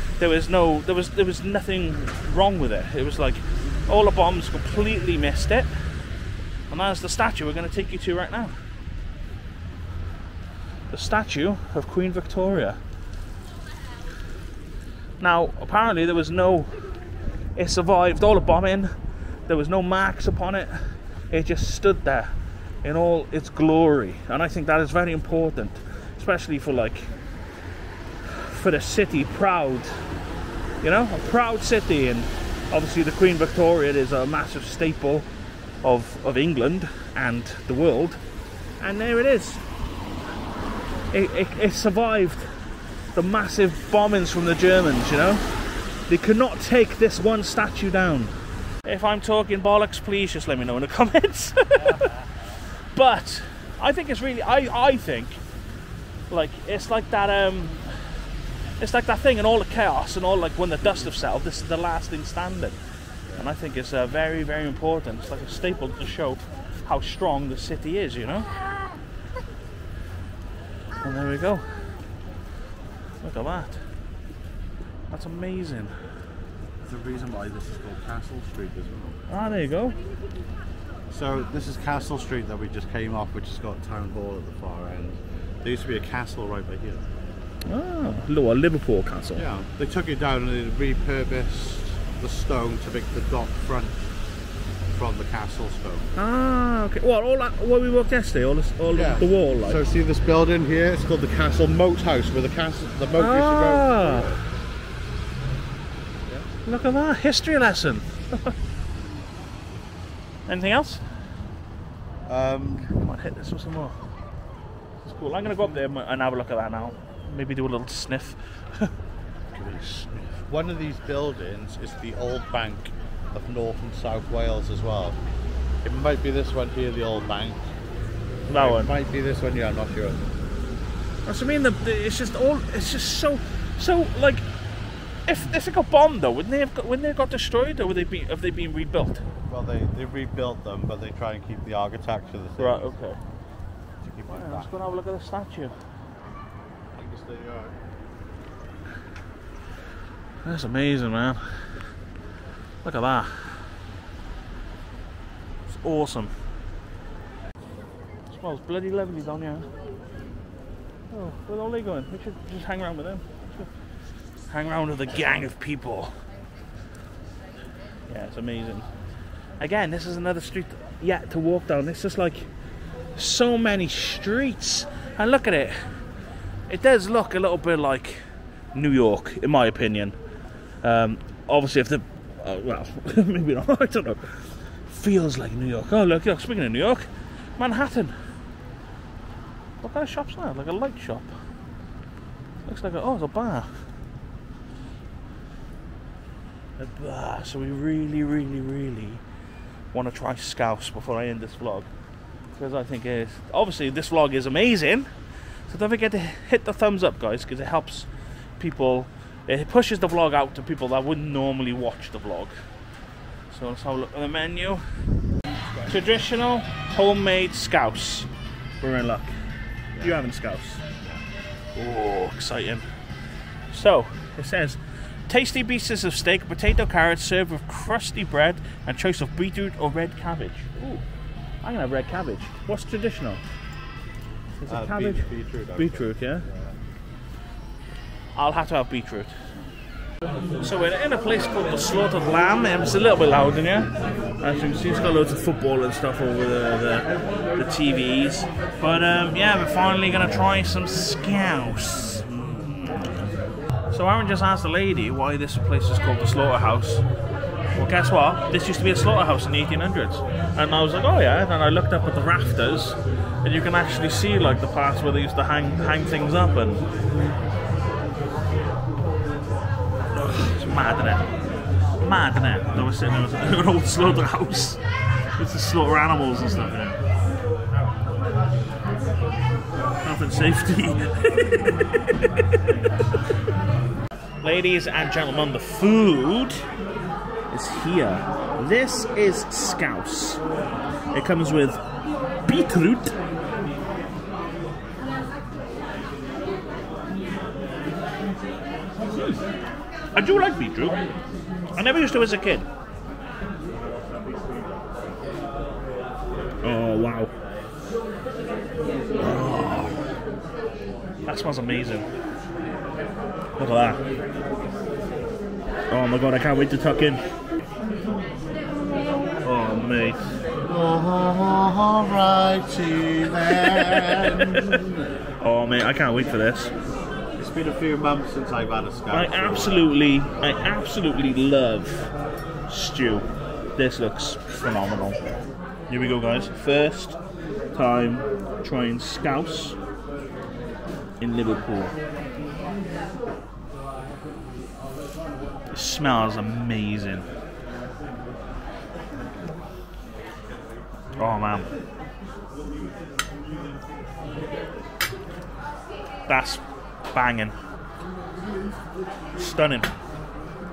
There was no, there was, there was nothing wrong with it. It was like all the bombs completely missed it. And that's the statue we're going to take you to right now. The statue of Queen Victoria. Now, apparently, there was no. It survived all the bombing. There was no marks upon it. It just stood there in all its glory, and I think that is very important, especially for like for the city proud. You know, a proud city, and obviously the Queen Victoria is a massive staple of of England and the world, and there it is. It, it, it survived the massive bombings from the Germans, you know? They could not take this one statue down. If I'm talking bollocks, please just let me know in the comments. but I think it's really I, I think like it's like that um it's like that thing and all the chaos and all like when the dust have settled, this is the last thing standing. And I think it's uh, very, very important. It's like a staple to show how strong the city is, you know? And there we go. Look at that. That's amazing. There's a reason why this is called Castle Street as well. Ah, there you go. So this is Castle Street that we just came off, which has got Town Hall at the far end. There used to be a castle right by here. Ah, little Liverpool castle. Yeah, they took it down and they repurposed the stone to make the dock front from the castle stone. Ah, okay. What all that? What we walked yesterday? All, this, all the, the wall, like. So see this building here? It's called the Castle Moat House, where the castle, the moat Ah. used to go. Look at that history lesson. Anything else? Um, I might hit this with some more. It's cool. I'm gonna go up there and have a look at that now. Maybe do a little sniff. one of these buildings is the old bank of North and South Wales as well. It might be this one here, the old bank. That it one. might be this one here. I'm not sure. That's what I mean. The, the, it's just all. It's just so, so like. If if it got bombed though, wouldn't they have got, wouldn't they have got destroyed or would they be have they been rebuilt? Well, they, they rebuilt them, but they try and keep the architecture the same. Right. Okay. To keep it let's go and have a look at the statue. I guess there you are. That's amazing, man. Look at that. It's awesome. smells bloody lovely down here. Oh, where are they going? We should just hang around with them. Hang around with a gang of people. Yeah, it's amazing. Again, this is another street yet to walk down. It's just like so many streets. And look at it. It does look a little bit like New York, in my opinion. Um, obviously, if the uh, well, maybe not. I don't know. Feels like New York. Oh, look. Speaking of New York, Manhattan. What kind of shop's that? Like a light shop. Looks like a oh, it's a bar. A bar. So we really, really, really want to try Scouse before I end this vlog because I think it's obviously this vlog is amazing. So don't forget to hit the thumbs up, guys, because it helps people. It pushes the vlog out to people that wouldn't normally watch the vlog. So let's have a look at the menu. Traditional homemade scouse. We're in luck. You having scouse? Oh, exciting. So it says tasty pieces of steak, potato carrots served with crusty bread, and choice of beetroot or red cabbage. Ooh, I'm gonna have red cabbage. What's traditional? Is it Uh, cabbage? beet- beetroot. I Beetroot, yeah. I'll have to have beetroot. So we're in a place called the Slaughtered Lamb. and It's a little bit loud in here. As you can see, it's got loads of football and stuff over the the, the TVs. But um, yeah, we're finally gonna try some scouse. So Aaron just asked the lady why this place is called the Slaughterhouse. Well, guess what? This used to be a slaughterhouse in the 1800s. And I was like, oh yeah. And I looked up at the rafters, and you can actually see like the parts where they used to hang hang things up and It's mad, isn't it? Mad, it? They were sitting in an old slaughterhouse. It's to slaughter animals and stuff in it. Health and safety. Ladies and gentlemen, the food is here. This is scouse. It comes with beetroot. I do like beetroot. I never used to as a kid. Oh wow. Oh. That smells amazing. Look at that. Oh my god, I can't wait to tuck in. Oh mate. Alrighty then. Oh mate, I can't wait for this. It's been a few months since I've had a scout. I absolutely, I absolutely love stew. This looks phenomenal. Here we go, guys. First time trying scouse in Liverpool. It smells amazing. Oh man. That's banging. Stunning.